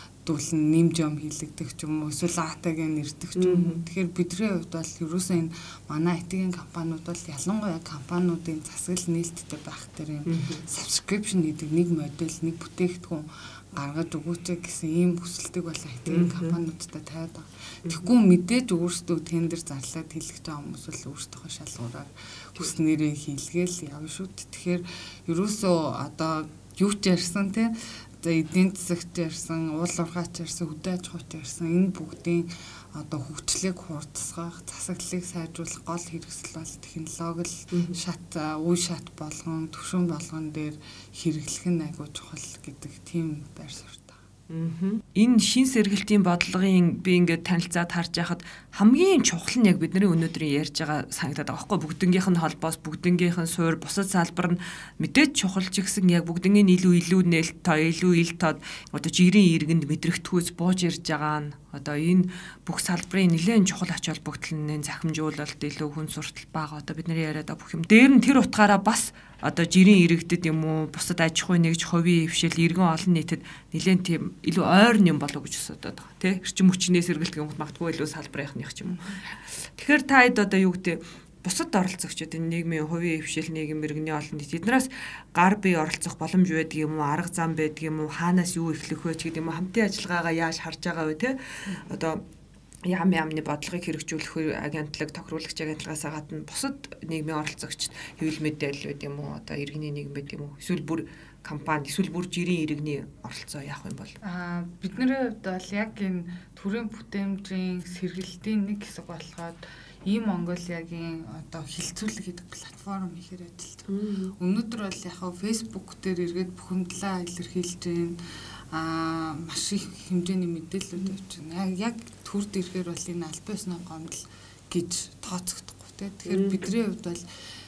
дүүлэн нэмж юм хийлэгдэх ч юм уу эсвэл атагийн нэрдэх ч юм уу. Тэгэхээр бидний хувьд бол ерөөсөө энэ манай IT-ийн компаниуд бол ялангуяа компаниудын засаглал нээлттэй байх дээр юм subscription гэдэг нэг модель, нэг бүтээгдэхүүн гаргаж өгөөч гэсэн ийм хүсэлтийг бол IT компаниудтай тавиад байгаа. Тэгэхгүй мэдээж өөрсдөө тендер зарлаад хэлэх байгаа хүмүүс бол өөрсдөө шалгуураар хүснээрээ хийлгээл явна шүү дээ. Тэгэхээр ерөөсөө одоо юу ч ярьсан те эдийн засагт ярьсан, уул уурхаач ярьсан, хөдөө аж ахуйч ярьсан энэ бүгдийн одоо хөгжлийг хурдсгах, засаглалыг сайжруулах гол хэрэгсэл бол технологи шат, үе шат болгон, төвшин болгон дээр хэрэглэх нь айгуу чухал гэдэг тийм байр суурь Энэ шин сэргэлтийн бодлогын би ингээд танилцаад харж байхад хамгийн чухал нь яг бидний өнөөдрийн ярьж байгаа санагдаад байгаа байхгүй бүгднгийнх нь холбоос бүгднгийнх нь суур бусад салбар нь мэдээж чухал ч гэсэн яг бүгднгийн илүү илүү нээлт тоо илүү ил тод одоо жирийн иргэнд мэдрэгтгүүц бууж ирж байгаа нь. Одоо энэ бүх салбарын нэлээд чухал ач холбогдлын захимжуулалт илүү хүн суртал бага одоо бидний яриад байгаа бүх юм. Дээр нь тэр утгаараа бас одоо жирийн иргэдэд юм уу бусад аж ахуй нэгж хувийн хвшил иргэн олон нийтэд нэлээд тийм илүү ойр юм болов гэж асуудаг тий эрчим хүчний сэргэлт гэмт магтгүй илүү салбарынхных ч юм уу. Тэгэхээр та хэд одоо юу гэдэг бусад оролцогчдод энэ нийгмийн хувийн хвшил нийгэм иргэний олон нийт эднээс гар бие оролцох боломж байдаг юм уу арга зам байдаг юм уу хаанаас юу эхлэх вэ ч гэдэг юм уу хамтын ажиллагаагаа яаж харж байгаа вэ те одоо ям ямны бодлогыг хэрэгжүүлэх агентлаг тохируулагч агентлагаас гадна бусад нийгмийн оролцогчд хэвлэл мэдээлэлүүд юм уу? Одоо иргэний нийгэм байд юм уу? Эсвэл бүр компани эсвэл бүр жирийн иргэний оролцоо яах юм бол? Аа бидний хувьд бол яг энэ төрийн бүтээмжийн сэргэлтийн нэг хэсэг болоход ийм Монголиагийн одоо хилцүүлэг гэдэг платформ ихээр ажиллаж байна. Өнөөдөр бол яг хаа Facebook дээр эргээд бүхэмдлээ илэрхийлж байна а маш их хэмжээний мэдээлэлүүд явж байна. Яг төрд ирэхээр бол энэ аль биесны гомдол гэж тооцогдохгүй тий. Тэгэхээр бидний хувьд бол